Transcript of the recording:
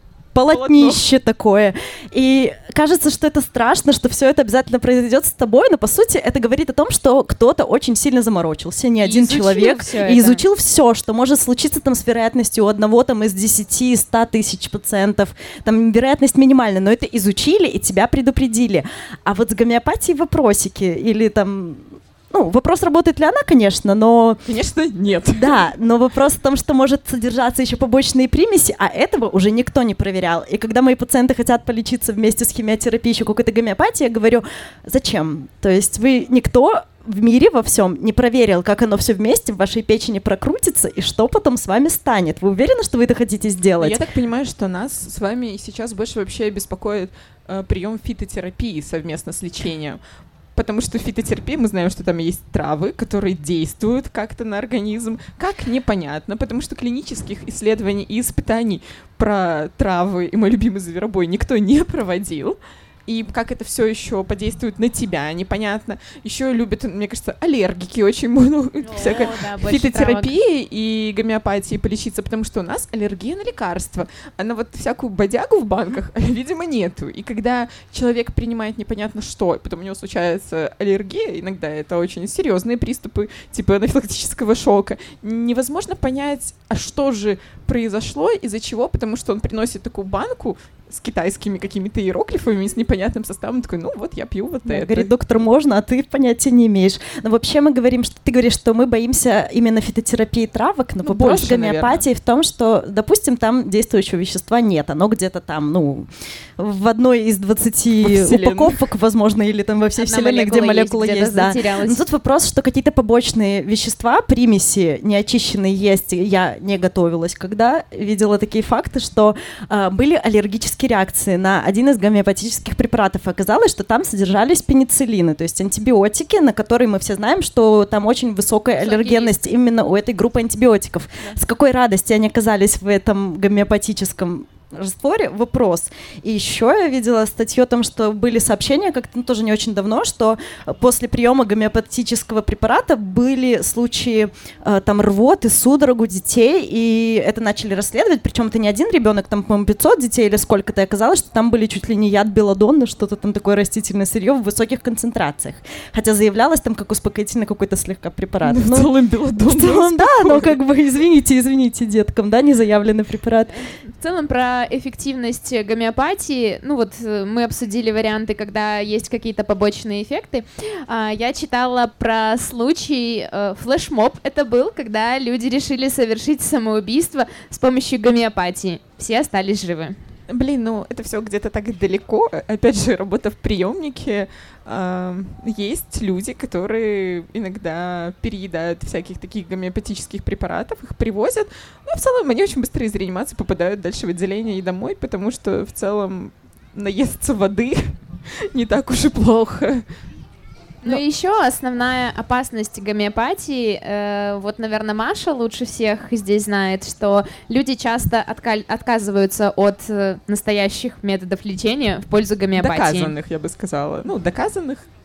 полотнище такое. И кажется, что это страшно, что все это обязательно произойдет с тобой, но по сути это говорит о том, что кто-то очень сильно заморочился, не один человек, и изучил все, что может случиться там с вероятностью у одного там из 10, 100 тысяч пациентов. Там вероятность минимальная, но это изучили и тебя предупредили. А вот с гомеопатией вопросики или там ну, вопрос, работает ли она, конечно, но... Конечно, нет. Да, но вопрос в том, что может содержаться еще побочные примеси, а этого уже никто не проверял. И когда мои пациенты хотят полечиться вместе с химиотерапией, еще какой-то гомеопатией, я говорю, зачем? То есть вы никто в мире во всем не проверил, как оно все вместе в вашей печени прокрутится и что потом с вами станет. Вы уверены, что вы это хотите сделать? Я так понимаю, что нас с вами сейчас больше вообще беспокоит э, прием фитотерапии совместно с лечением потому что фитотерапия, мы знаем, что там есть травы, которые действуют как-то на организм. Как, непонятно, потому что клинических исследований и испытаний про травы и мой любимый зверобой никто не проводил. И как это все еще подействует на тебя, непонятно. Еще любят, мне кажется, аллергики очень много, всякой да, фитотерапии и гомеопатии полечиться, потому что у нас аллергия на лекарства, а на вот всякую бодягу в банках, видимо, нету. И когда человек принимает непонятно что, и потом у него случается аллергия, иногда это очень серьезные приступы, типа анафилактического шока, невозможно понять, а что же произошло, из-за чего, потому что он приносит такую банку с китайскими какими-то иероглифами, с непонятным составом, такой, ну вот я пью вот Да, это. Говорит, доктор, можно, а ты понятия не имеешь. Но вообще мы говорим, что ты говоришь, что мы боимся именно фитотерапии травок, но Ну, вопрос больше, гомеопатии в том, что, допустим, там действующего вещества нет, оно где-то там, ну, в одной из 20 Вселенной. упаковок, возможно, или там во всей Одна вселенной, где молекула где-то есть, да. Но тут вопрос, что какие-то побочные вещества, примеси неочищенные есть. Я не готовилась, когда видела такие факты, что а, были аллергические реакции на один из гомеопатических препаратов. Оказалось, что там содержались пенициллины, то есть антибиотики, на которые мы все знаем, что там очень высокая Высокий аллергенность именно у этой группы антибиотиков. С какой радости они оказались в этом гомеопатическом растворе вопрос. И еще я видела статью о том, что были сообщения, как-то ну, тоже не очень давно, что после приема гомеопатического препарата были случаи э, там рвоты, судорог у детей, и это начали расследовать, причем это не один ребенок, там, по-моему, 500 детей или сколько-то, и оказалось, что там были чуть ли не яд белладонны, что-то там такое растительное сырье в высоких концентрациях. Хотя заявлялось там как успокоительный какой-то слегка препарат. Ну, в Ну, в белодонна целом, да, но как бы, извините, извините деткам, да, не заявленный препарат. В целом про эффективность гомеопатии, ну вот э, мы обсудили варианты, когда есть какие-то побочные эффекты. А, Я читала про случай э, флешмоб. Это был, когда люди решили совершить самоубийство с помощью гомеопатии. Все остались живы. Блин, ну это все где-то так далеко. Опять же, работа в приемнике. Ам, Есть люди, которые иногда переедают всяких таких гомеопатических препаратов, их привозят. Но в целом они очень быстро из реанимации попадают дальше в отделение и домой, потому что в целом наесться воды не так уж и плохо. Ну и еще основная опасность гомеопатии, э, вот, наверное, Маша лучше всех здесь знает, что люди часто отка- отказываются от э, настоящих методов лечения в пользу гомеопатии. Доказанных, я бы сказала. Ну, доказанных.